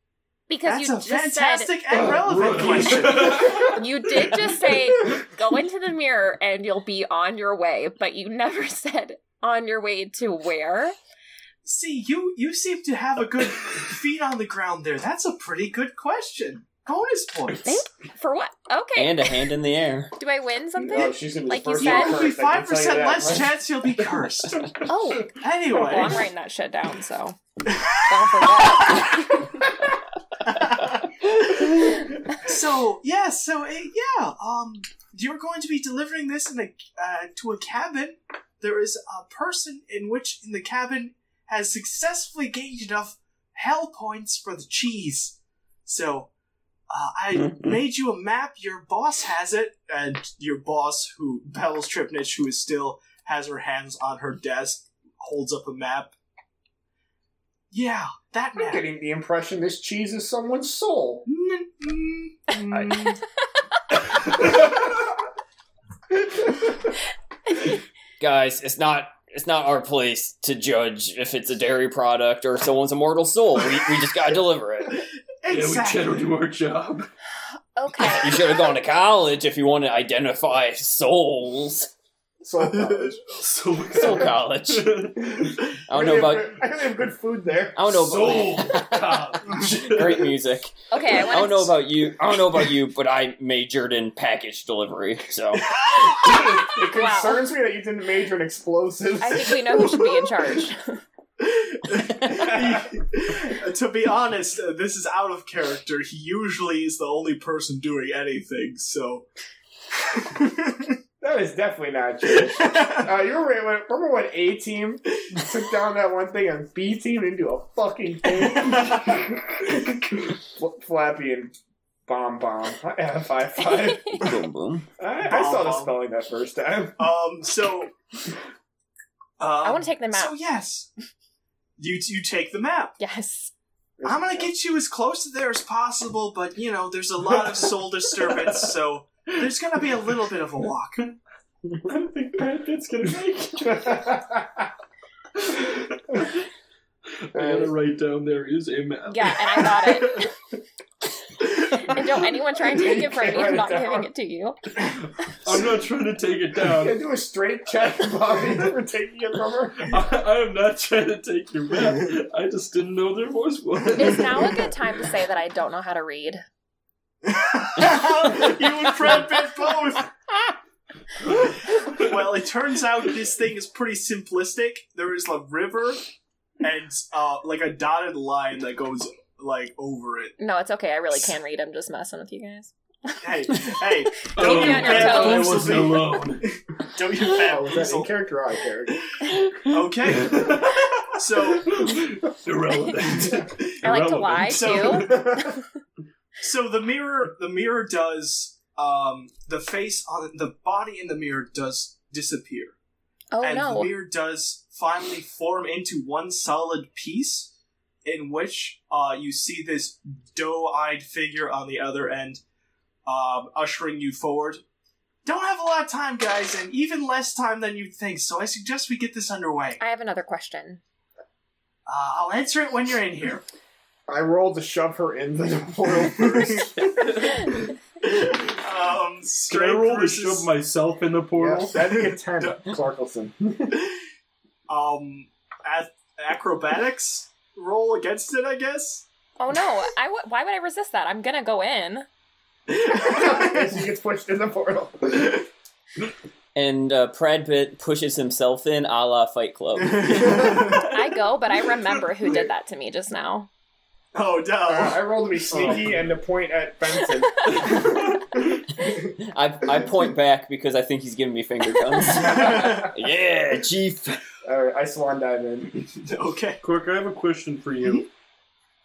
Because That's you a just fantastic and Oh, relevant Rookie. question. said you did just say go into the mirror and you'll be on your way, but you never said on your way to where? See, you you seem to have a good feet on the ground there. That's a pretty good question. Bonus points. Thank For what? Okay. And a hand in the air. Do I win something? Oh, she's gonna be Like the you first You said- one will be cursed, I five can tell you percent that less much. chance you'll be cursed. oh, well, I'm Anyway, writing that shit down, so don't forget. so yeah, so eh, yeah, um, you're going to be delivering this in a uh, to a cabin. There is a person in which in the cabin has successfully gained enough hell points for the cheese. So uh, I Mm-hmm. made you a map. Your boss has it, and your boss, who Bells Tripnich, who is still has her hands on her desk, holds up a map. Yeah, that I'm map. getting the impression this cheese is someone's soul. Mm, mm, mm. Guys, it's not it's not our place to judge if it's a dairy product or if someone's a mortal soul. We, we just gotta deliver it. yeah, we better exactly. do our job. okay. You should have gone to college if you want to identify souls. Soul college. So we Soul college. I don't know about I think they have good food there. I don't know Soul about college. great music. Okay, I I don't want know to. about you. I don't know about you, but I majored in package delivery. So It concerns me that you didn't major in explosives. I think we know who should be in charge. to be honest, uh, this is out of character. He usually is the only person doing anything, so. that is definitely not true. Uh, you remember when, remember when A team took down that one thing and B team didn't do a fucking thing? Fl- Flappy and Bomb Bomb. I had a five five. boom boom. I, I Bomb saw the Bomb. spelling that first time. um, so. um, I want to take the map. So, yes. You, you take the map. yes. I'm gonna get you as close to there as possible, but you know, there's a lot of soul disturbance, so there's gonna be a little bit of a walk. I don't think Brad Pitt's gonna make it. I gotta write down there is a map. Yeah, and I got it. And don't anyone try and take it from me. I'm not giving it to you. I'm not trying to take it Can down. do a straight check, Bobby, for taking it from her. I, I am not trying to take your map. I just didn't know there was one. Is now a good time to say that I don't know how to read? you and Brad Pitt both. Well, it turns out this thing is pretty simplistic. There is a river and uh, like a dotted line that goes like over it. No, it's okay. I really can read. I'm just messing with you guys. Hey, hey, Don't be on your toes. Oh, I wasn't alone. don't you Oh, fat was that in weasel. character or out of character? Okay, so Irrelevant. I like to Irrelevant. lie So- too. so the mirror the mirror does um the face on the body in the mirror does disappear Oh and the no. mirror does finally form into one solid piece in which uh you see this doe-eyed figure on the other end um ushering you forward don't have a lot of time guys and even less time than you'd think so i suggest we get this underway I have another question. uh, i'll answer it when you're in here I rolled to shove her in the portal first. Oh, um Can I strength roll to versus- shove myself in the yeah, portal? that'd be a 10, Clarkelson. um ath- acrobatics roll against it, I guess. Oh no. I w- why would I resist that? I'm gonna go in. she gets pushed in the portal. And uh, Brad Pitt pushes himself in a la Fight Club. I go, but I remember who did that to me just now. oh Uh, duh. I rolled to be Oh. sneaky and to point at Benson. I, I point back because I think he's giving me finger guns. yeah, chief. Alright, I swan dive in. okay. Cork, I have a question for you.